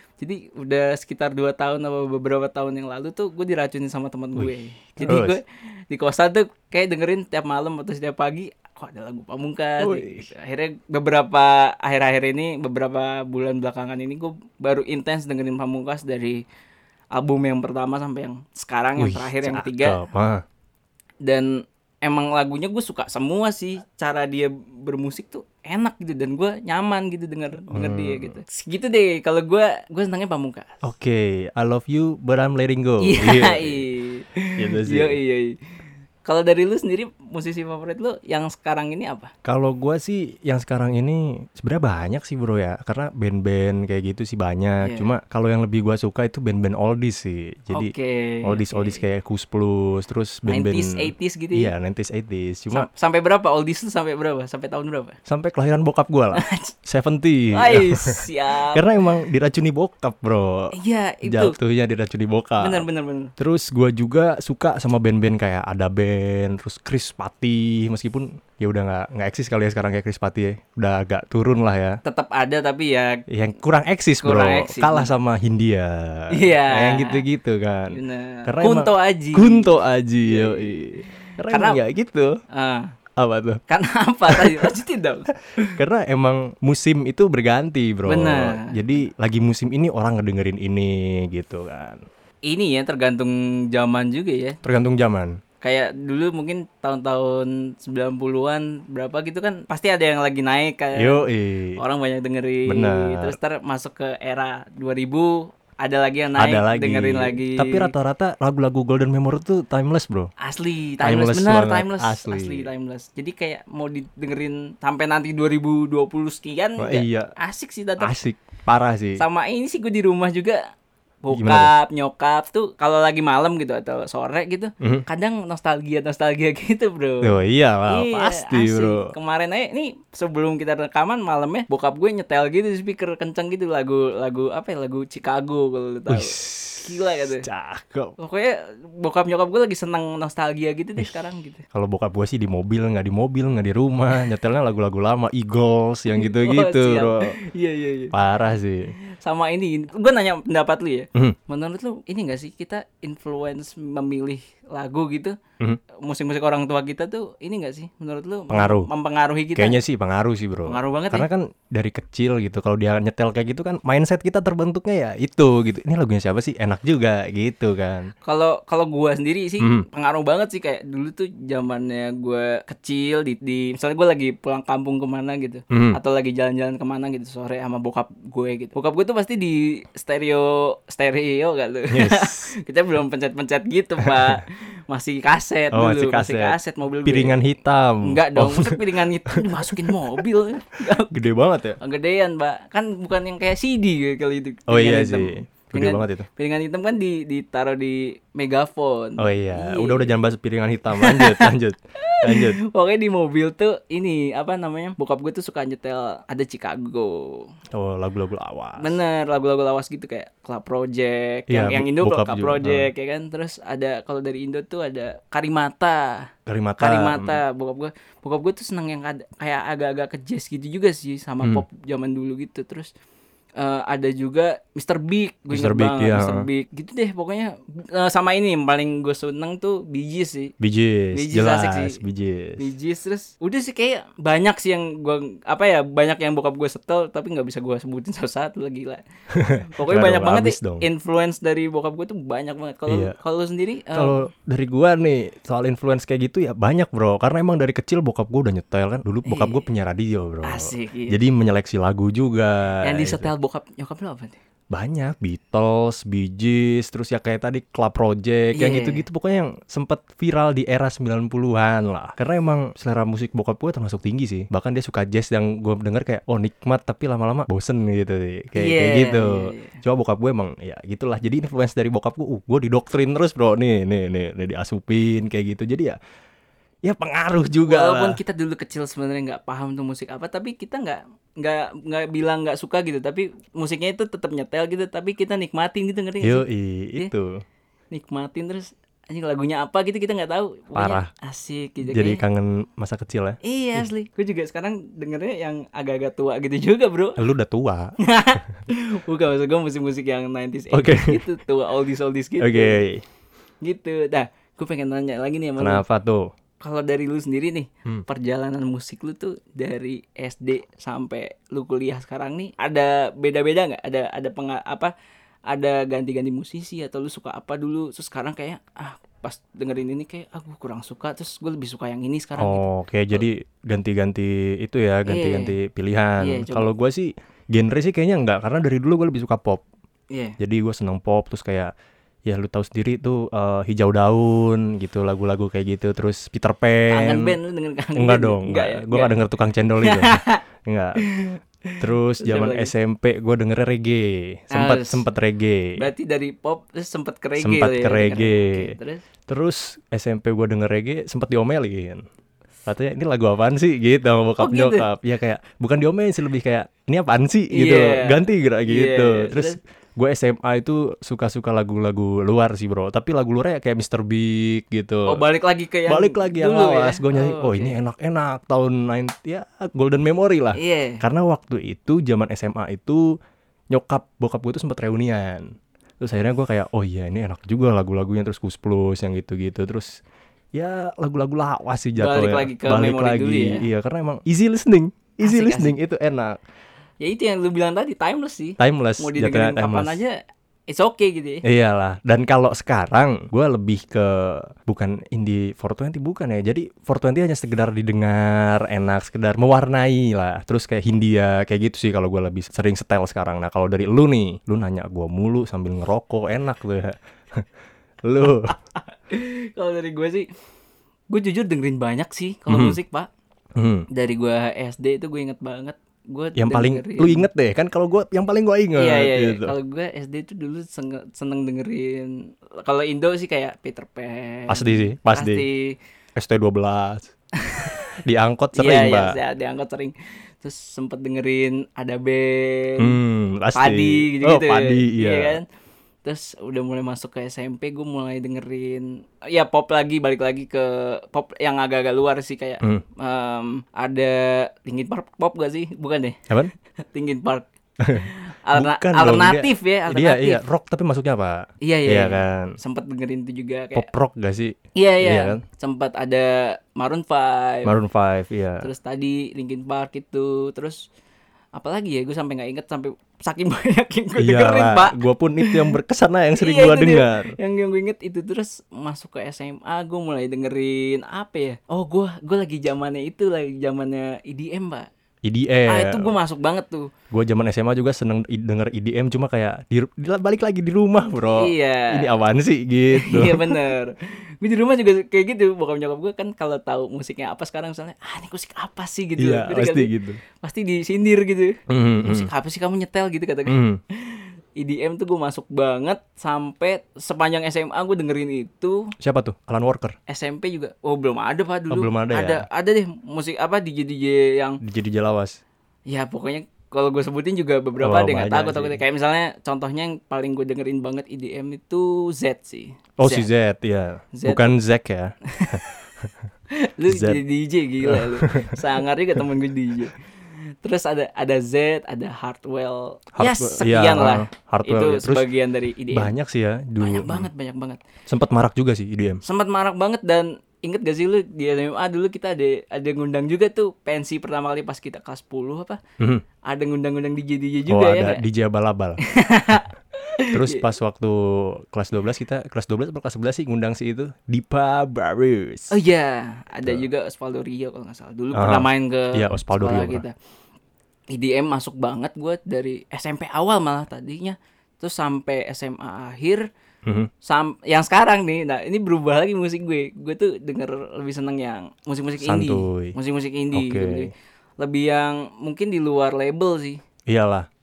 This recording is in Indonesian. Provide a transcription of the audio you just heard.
Jadi udah sekitar dua tahun atau beberapa tahun yang lalu tuh gue diracunin sama teman gue. Jadi terus? gue di kosan tuh kayak dengerin tiap malam atau setiap pagi kok ada lagu pamungkas Wih. gitu. Akhirnya beberapa akhir-akhir ini beberapa bulan belakangan ini gue baru intens dengerin pamungkas dari album yang pertama sampai yang sekarang yang wih, terakhir yang cakep, ketiga ah. dan emang lagunya gue suka semua sih cara dia bermusik tuh enak gitu dan gue nyaman gitu denger denger dia Hmm. gitu segitu deh kalau gue gue senangnya pamungkas Oke, I love you but I'm letting go. Iya. Gitu sih. Iya, iya. iya. Kalau dari lu sendiri musisi favorit lu yang sekarang ini apa? Kalau gua sih yang sekarang ini sebenarnya banyak sih bro ya karena band-band kayak gitu sih banyak. Iya. Cuma kalau yang lebih gua suka itu band-band oldies sih. Jadi Oke. oldies oldies kayak Kus Plus, terus band-band 90s, 80s gitu ya? Iya, 90s 80s. Cuma Sam- sampai berapa oldies lu sampai berapa? Sampai tahun berapa? sampai kelahiran bokap gua lah. 70. Wais, siap. karena emang diracuni bokap, Bro. Iya, itu. Jatuhnya diracuni bokap. Bener bener bener. Terus gua juga suka sama band-band kayak ada band, terus Chris Patti meskipun ya udah nggak nggak eksis kali ya sekarang kayak Chris Patti ya. Udah agak turun lah ya. Tetap ada tapi ya Yang kurang eksis bro, Kurang eksis. kalah sama Hindia. Iya. Yang gitu-gitu kan. bener. Karena Kunto emang- Aji. Iya, Kunto Aji, yoi. Karena, Karena- emang ya gitu. Ah, Apa tuh? karena apa tadi? Lanjutin dong. Karena emang musim itu berganti, bro. Benar. Jadi lagi musim ini orang ngedengerin ini gitu kan. Ini ya tergantung zaman juga ya. Tergantung zaman. Kayak dulu mungkin tahun-tahun 90-an berapa gitu kan pasti ada yang lagi naik kayak Yoi. orang banyak dengerin Iya. Benar. terus ntar masuk ke era 2000 ada lagi yang Oh, naik ada lagi dengerin lagi tapi rata-rata lagu-lagu Golden Memory tuh timeless bro asli timeless, Timeless benar banget, timeless asli. asli. timeless jadi kayak mau didengerin sampai nanti 2020 sekian Wah, juga iya. asik sih tetap asik parah sih sama ini sih gue di rumah juga Iya. Gimana bokap nyokap tuh kalau lagi malam gitu atau sore gitu Mhm. kadang nostalgia nostalgia gitu bro oh iya lah, Iya, pasti asik. bro Kemarin aja nih sebelum kita rekaman malamnya bokap gue nyetel gitu di speaker kenceng gitu lagu lagu apa ya lagu Chicago kalau lu tahu. Wih, Gila gitu. katanya. cakep Pokoknya bokap nyokap gue lagi seneng nostalgia gitu deh sekarang gitu. kalau bokap gue sih di mobil nggak di mobil nggak di rumah nyetelnya lagu-lagu lama Eagles yang gitu-gitu Oh, siap. bro Iya iya iya. parah sih Sama ini gue nanya pendapat lu ya. Mhm. Menurut lu ini gak sih kita influence memilih lagu gitu? Mhm. Musik-musik orang tua kita tuh ini gak sih menurut lu Pengaruh. mempengaruhi kita? Kayaknya sih pengaruh sih bro Pengaruh banget ya. Karena kan dari kecil gitu Kalau dia nyetel kayak gitu kan Mindset kita terbentuknya ya itu gitu Ini lagunya siapa sih? Enak juga gitu kan Kalau kalau gua sendiri sih Hmm. pengaruh banget sih kayak dulu tuh zamannya gua kecil di, di misalnya gua lagi pulang kampung kemana gitu Hmm. atau lagi jalan-jalan kemana gitu sore sama bokap gue gitu bokap gue tuh pasti di stereo stereo gak lu Yes. kita belum pencet-pencet gitu pak masih kaset Oh, dulu masih kaset. mobil gue. Piringan hitam enggak dong Oh, masa piringan itu dimasukin mobil Gede banget ya gedean pak kan bukan yang kayak CD kalau itu Oh piringan iya hitam. sih Gede Piringan- banget itu piringan hitam kan di ditaruh di megafon Oh iya Udah-udah jangan bahas piringan hitam Lanjut lanjut Lanjut Pokoknya di mobil tuh ini apa namanya bokap gue tuh suka nyetel ada Chicago Oh lagu-lagu lawas bener lagu-lagu lawas gitu kayak Club Project Iya, yang yang bo- Indo Club bokap juga, Ah. Project ya kan terus ada kalau dari Indo tuh ada Karimata Karimata Karimata bokap gue bokap gue tuh seneng yang ada- kayak agak-agak ke jazz gitu juga sih sama Hmm. pop zaman dulu gitu terus eh, ada juga Mr. Big gue inget Mr. Big, banget iya. Mr. Big gitu deh pokoknya Eh, sama ini yang paling gue seneng tuh Bee Gees sih Bijis Bijis Jelas asik sih. Bijis Bee Gees, terus udah sih kayak banyak sih yang gua apa ya banyak yang bokap gue setel tapi nggak bisa gua sebutin satu-satu lagi lah. gila. Pokoknya Nggak banyak dong, banget habis nih dong. influence dari bokap gue tuh banyak banget. Kalau Iya. kalau lu sendiri eh, Kalau dari gua nih soal influence kayak gitu ya banyak bro Karena emang dari kecil bokap gua udah nyetel kan Dulu bokap gua punya radio bro Iya. asik iya. Jadi menyeleksi lagu juga yang di setel bokap nyokap lu apa nih? Banyak Beatles, Bee Gees Terus ya kayak tadi Club Project Yang Iya. gitu-gitu pokoknya yang sempet viral di era 90an lah Karena emang selera musik bokap gue termasuk tinggi sih Bahkan dia suka jazz yang gue denger kayak Oh nikmat tapi lama-lama bosen gitu sih Kayak, Iya, kayak gitu iya, iya. Cuma bokap gue emang ya gitulah Jadi influence dari bokap gue uh, Gue didoktrin terus bro Nih nih nih, nih diasupin kayak gitu Jadi ya Ya pengaruh juga Walaupun lah. kita dulu kecil sebenarnya nggak paham tuh musik apa tapi kita nggak nggak nggak bilang nggak suka gitu tapi musiknya itu tetap nyetel gitu tapi kita nikmatin gitu ngerti nggak sih? Yoi, itu Nikmatin terus anjing lagunya apa gitu kita nggak tahu. Pokoknya Asik gitu. Jadi Kayaknya- kangen masa kecil ya Iya asli, gue juga sekarang dengernya yang agak-agak tua gitu juga bro Lu udah tua Bukan maksud gue musik-musik yang 90s, 80s Oke. gitu Tua oldies-oldies gitu Oke Gitu, nah gue pengen nanya lagi nih sama lu Kenapa tuh? Kalau dari lu sendiri nih, Hmm. perjalanan musik lu tuh dari SD sampai lu kuliah sekarang nih Ada beda-beda nggak? Ada ada penga- apa ada ganti-ganti musisi atau lu suka apa dulu terus sekarang kayak ah pas dengerin ini kayak aku kurang suka terus gue lebih suka yang ini sekarang gitu. Oh, oke. Jadi ganti-ganti itu ya, ganti-ganti pilihan. Iya, coba. Kalau gua sih genre sih kayaknya enggak karena dari dulu gue lebih suka pop. Iya. Jadi gue seneng pop terus kayak ya lu tahu sendiri tuh eh, hijau daun gitu lagu-lagu kayak gitu terus Peter Kangen Pan. band lu dengerin kangen Enggak band? dong, enggak. ya? Gue enggak denger tukang cendol itu. enggak. Terus Terus siapa zaman lagi? SMP gue denger reggae. Sempet Ah, sempet reggae. Berarti dari pop terus sempat ke reggae. Sempat lah ya, ke reggae. Oke, terus Terus SMP gua denger reggae sempet diomelin Katanya ini lagu apaan sih gitu sama Oh, bokap gitu? nyokap Ya kayak bukan diomelin sih lebih kayak ini apaan sih gitu Iya. Ganti Iya, gerak gitu iya. Terus gue SMA itu suka-suka lagu-lagu luar sih bro Tapi lagu luarnya kayak Mr. Big oh gitu balik lagi ke yang Balik lagi yang dulu ya? lawas Gue nyanyi oke. oh ini enak-enak tahun 90 ya golden memory lah Iya. karena waktu itu zaman SMA itu nyokap bokap gue tuh sempet reunian. Terus akhirnya gue kayak oh iya ini enak juga lagu-lagunya terus kus plus yang gitu-gitu terus ya lagu-lagu lawas sih jatuhnya. Balik lagi ke memori dulu ya. Iya karena emang easy listening, easy Asik, listening itu enak, Ya itu yang lu bilang tadi timeless sih. timeless Mau jatuhnya didengerin kapan aja it's okay gitu ya. Iyalah. Dan kalau sekarang gue lebih ke bukan indie 420 bukan ya. Jadi 420 hanya sekedar didengar, enak, sekedar mewarnai lah. Terus kayak Hindia kayak gitu sih kalau gue lebih sering setel sekarang. Nah kalau dari lu nih, lu nanya gue mulu sambil ngerokok enak tuh ya. lu Kalau dari gue sih gue jujur dengerin banyak sih kalau Mhm. musik, Pak. Hmm. Dari gue SD itu gue inget banget. Gue yang paling dengerin- lu inget deh kan kalau gue yang paling gue inget Iya iya iya. gitu. Kalau gue SD itu dulu senge- seneng dengerin kalau Indo sih kayak Peter Pan. Pasti sih, pasti. ST12 diangkut Iya, sering iya, mbak. saya diangkat sering. Terus sempet dengerin ada band Hmm, pasti. padi gitu-gitu. Oh, padi, iya. kan? Terus udah mulai masuk ke SMP gue mulai dengerin ya pop lagi balik lagi ke pop yang agak-agak luar sih kayak Hmm. em, ada Linkin Park pop gak sih? Bukan deh. Apaan? Linkin Park. Alterna- Bukan dong, alternatif ya, Iya, alternatif. iya, rock tapi masuknya apa? Iya, iya, iya. kan. Sempet dengerin itu juga kayak Pop rock gak sih? Iya, iya. Iya kan? Sempat ada Maroon 5. Maroon 5, iya. terus tadi Linkin Park itu terus apalagi ya gue sampai nggak inget sampai saking banyak yang gue dengerin Iya, pak gua pun itu yang berkesan lah yang sering Iya, gua itu dia. dengar. yang yang gue inget itu terus masuk ke SMA gue mulai dengerin apa ya oh gue gue lagi zamannya itu lagi zamannya EDM pak EDM. ah itu gue masuk banget tuh E Gua zaman SMA juga seneng i- denger EDM cuma kayak di, di- balik lagi di rumah, Bro. Iya. Ini apaan sih gitu. Iya bener Gue di rumah juga kayak gitu Bokap nyokap gue kan kalau tahu musiknya apa sekarang misalnya Ah ini musik apa sih gitu Iya, Gitu pasti kan. gitu. Pasti disindir gitu Hmm, Musik apa sih kamu nyetel gitu kata gue hmm. EDM tuh gue masuk banget sampai sepanjang SMA gue dengerin itu Siapa tuh? Alan Walker. SMP juga oh belum ada pak dulu Oh, belum ada ya? ada ada deh musik apa DJ DJ yang Jadi jelawas. ya pokoknya kalau gue sebutin juga beberapa Oh, ada yang nggak banyak takut takut sih. kayak misalnya contohnya yang paling gue dengerin banget EDM itu Z sih Oh si Z, iya. Z. Bukan Zack ya. lu Z. jadi DJ gila lu sangar juga temen gue DJ terus ada ada Z ada Hardwell, ya Hardwell, sekian iya, lah Hardwell, itu ya. Terus sebagian dari EDM Banyak sih ya dulu. Iya. banyak banget banyak banget Sempat marak juga sih E EDM. sempat marak banget dan inget gak sih lu di SMA dulu kita ada ada ngundang juga tuh pensi pertama kali pas kita kelas 10 apa Mhm. ada ngundang-ngundang DJ DJ oh juga ya ada nggak? DJ abal-abal. Terus pas waktu kelas 12 kita kelas 12 atau kelas 11 sih ngundang si itu Dipa Barus. oh iya ada juga Osvaldo Rio kalau nggak salah dulu Aha. pernah main ke Iya, Osvaldo sekolah Rio kita IDM masuk banget gue dari SMP awal malah tadinya terus sampai SMA akhir Mhm. sam yang sekarang nih nah ini berubah lagi musik gue gue tuh denger lebih seneng yang musik-musik Santuy. indie musik-musik indie Oke. gitu-gitu. lebih yang mungkin di luar label sih Iyalah.